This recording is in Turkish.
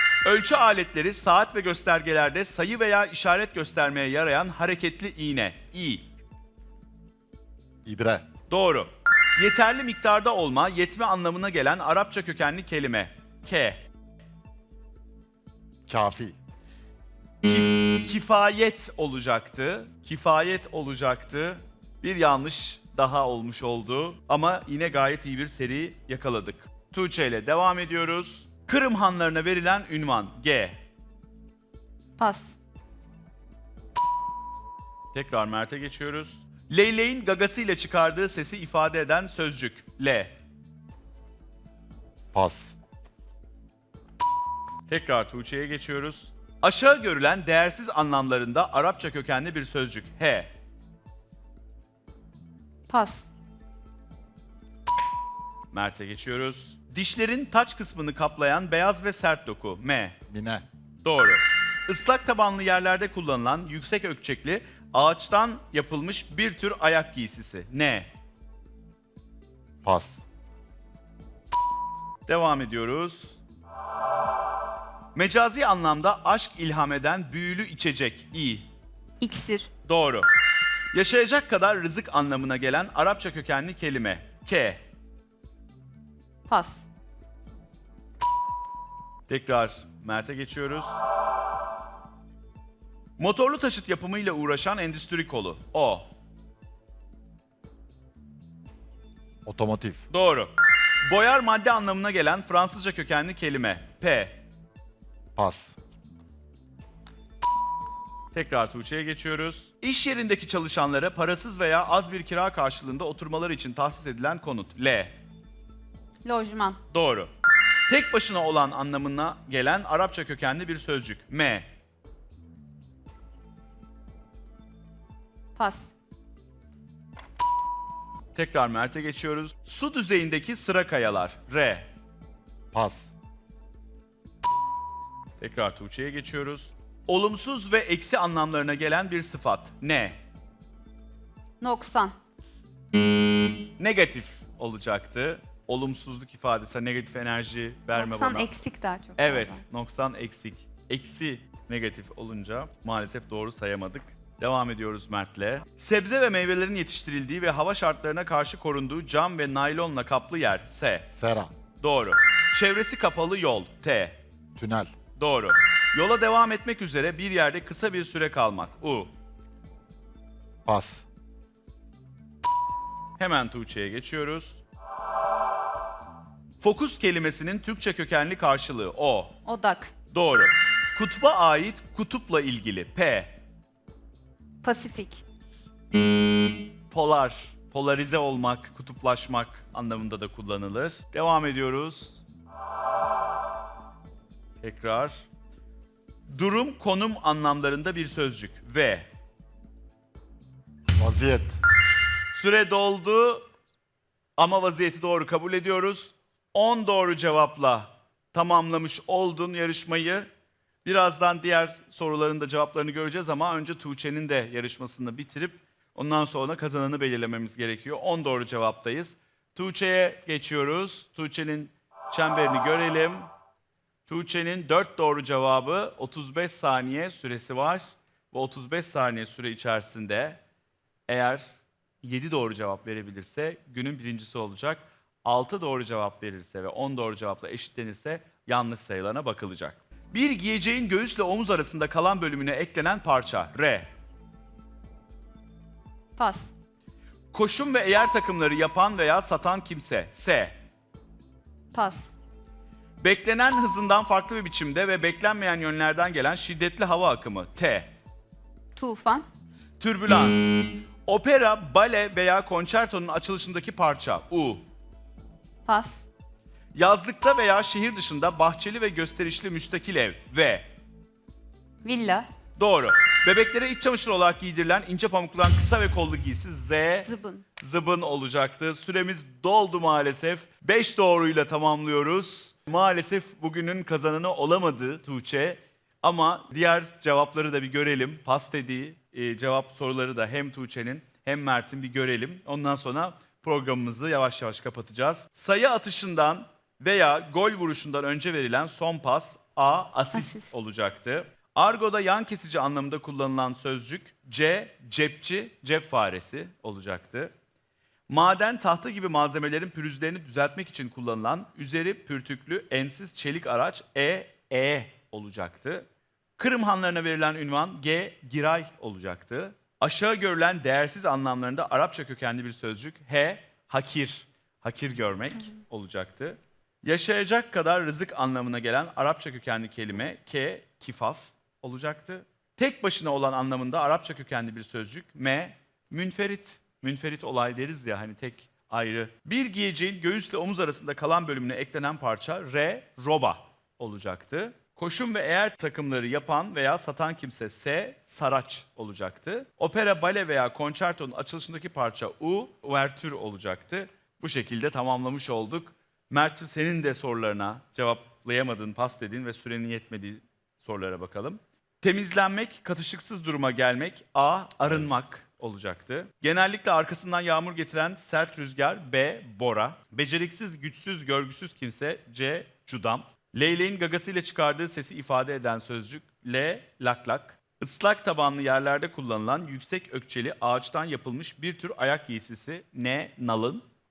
Ölçü aletleri saat ve göstergelerde sayı veya işaret göstermeye yarayan hareketli iğne. İ. İbre. Doğru. Yeterli miktarda olma, yetme anlamına gelen Arapça kökenli kelime. K. Kafi. Kifayet olacaktı. Kifayet olacaktı. Bir yanlış daha olmuş oldu. Ama yine gayet iyi bir seri yakaladık. Tuğçe ile devam ediyoruz. Kırım Hanlarına verilen ünvan. G. Pas. Tekrar Mert'e geçiyoruz. Leyleğin gagasıyla çıkardığı sesi ifade eden sözcük. L. Pas. Tekrar Tuğçe'ye geçiyoruz. Aşağı görülen değersiz anlamlarında Arapça kökenli bir sözcük. H. Pas. Mert'e geçiyoruz. Dişlerin taç kısmını kaplayan beyaz ve sert doku. M. Mine. Doğru. Islak tabanlı yerlerde kullanılan yüksek ölçekli ağaçtan yapılmış bir tür ayak giysisi. N. Pas. Devam ediyoruz. Mecazi anlamda aşk ilham eden büyülü içecek. İ. İksir. Doğru. Yaşayacak kadar rızık anlamına gelen Arapça kökenli kelime. K. Pas. Tekrar Mert'e geçiyoruz. Motorlu taşıt yapımıyla uğraşan endüstri kolu. O. Otomotiv. Doğru. Boyar madde anlamına gelen Fransızca kökenli kelime. P. Pas. Tekrar Tuğçe'ye geçiyoruz. İş yerindeki çalışanlara parasız veya az bir kira karşılığında oturmaları için tahsis edilen konut. L. Lojman. Doğru. Tek başına olan anlamına gelen Arapça kökenli bir sözcük. M. Pas. Tekrar Mert'e geçiyoruz. Su düzeyindeki sıra kayalar. R. Pas. Tekrar Tuğçe'ye geçiyoruz. Olumsuz ve eksi anlamlarına gelen bir sıfat. Ne? Noksan. Negatif olacaktı. Olumsuzluk ifadesi, negatif enerji verme Noksan bana. eksik daha çok. Evet, galiba. noksan eksik. Eksi negatif olunca maalesef doğru sayamadık. Devam ediyoruz Mert'le. Sebze ve meyvelerin yetiştirildiği ve hava şartlarına karşı korunduğu cam ve naylonla kaplı yer. S. Sera. Doğru. Çevresi kapalı yol. T. Tünel. Doğru. Yola devam etmek üzere bir yerde kısa bir süre kalmak. U. Pas. Hemen Tuğçe'ye geçiyoruz. Fokus kelimesinin Türkçe kökenli karşılığı O. Odak. Doğru. Kutba ait kutupla ilgili P. Pasifik. Polar, polarize olmak, kutuplaşmak anlamında da kullanılır. Devam ediyoruz. Tekrar. Durum, konum anlamlarında bir sözcük. V. Vaziyet. Süre doldu ama vaziyeti doğru kabul ediyoruz. 10 doğru cevapla tamamlamış oldun yarışmayı. Birazdan diğer soruların da cevaplarını göreceğiz ama önce Tuğçe'nin de yarışmasını bitirip ondan sonra kazananı belirlememiz gerekiyor. 10 doğru cevaptayız. Tuğçe'ye geçiyoruz. Tuğçe'nin çemberini görelim. Tuğçe'nin 4 doğru cevabı 35 saniye süresi var. Bu 35 saniye süre içerisinde eğer 7 doğru cevap verebilirse günün birincisi olacak. 6 doğru cevap verirse ve 10 doğru cevapla eşitlenirse yanlış sayılarına bakılacak. Bir giyeceğin göğüsle omuz arasında kalan bölümüne eklenen parça. R. Pas. Koşum ve eğer takımları yapan veya satan kimse. S. Pas. Beklenen hızından farklı bir biçimde ve beklenmeyen yönlerden gelen şiddetli hava akımı. T. Tufan. Türbülans. Opera, bale veya konçertonun açılışındaki parça. U. Pas. Yazlıkta veya şehir dışında bahçeli ve gösterişli müstakil ev ve Villa. doğru. Bebeklere iç çamaşırı olarak giydirilen ince pamukludan kısa ve kollu giysi Z Zıbın. zıbın olacaktı. Süremiz doldu maalesef. 5 doğruyla tamamlıyoruz. Maalesef bugünün kazananı olamadı Tuğçe. Ama diğer cevapları da bir görelim. Pas dediği e, cevap soruları da hem Tuğçe'nin hem Mert'in bir görelim. Ondan sonra programımızı yavaş yavaş kapatacağız. Sayı atışından veya gol vuruşundan önce verilen son pas A asist, Asist. olacaktı. Argo'da yan kesici anlamında kullanılan sözcük C cepçi, cep faresi olacaktı. Maden, tahta gibi malzemelerin pürüzlerini düzeltmek için kullanılan üzeri pürtüklü ensiz çelik araç E, E olacaktı. Kırım hanlarına verilen ünvan G, giray olacaktı. Aşağı görülen değersiz anlamlarında Arapça kökenli bir sözcük H, hakir, hakir görmek olacaktı. Yaşayacak kadar rızık anlamına gelen Arapça kökenli kelime K, kifaf olacaktı. Tek başına olan anlamında Arapça kökenli bir sözcük M, münferit. Münferit olay deriz ya hani tek ayrı. Bir giyeceğin göğüsle omuz arasında kalan bölümüne eklenen parça R, roba olacaktı. Koşum ve eğer takımları yapan veya satan kimse S, Saraç olacaktı. Opera, bale veya konçertonun açılışındaki parça U, uvertür olacaktı. Bu şekilde tamamlamış olduk. Mert'ciğim senin de sorularına cevaplayamadığın, pas dediğin ve sürenin yetmediği sorulara bakalım. Temizlenmek, katışıksız duruma gelmek, A, arınmak olacaktı. Genellikle arkasından yağmur getiren sert rüzgar, B, bora. Beceriksiz, güçsüz, görgüsüz kimse, C, cudam. Leyleğin gagasıyla çıkardığı sesi ifade eden sözcük, L, lak lak. Islak tabanlı yerlerde kullanılan yüksek ökçeli ağaçtan yapılmış bir tür ayak giysisi, N, nalın.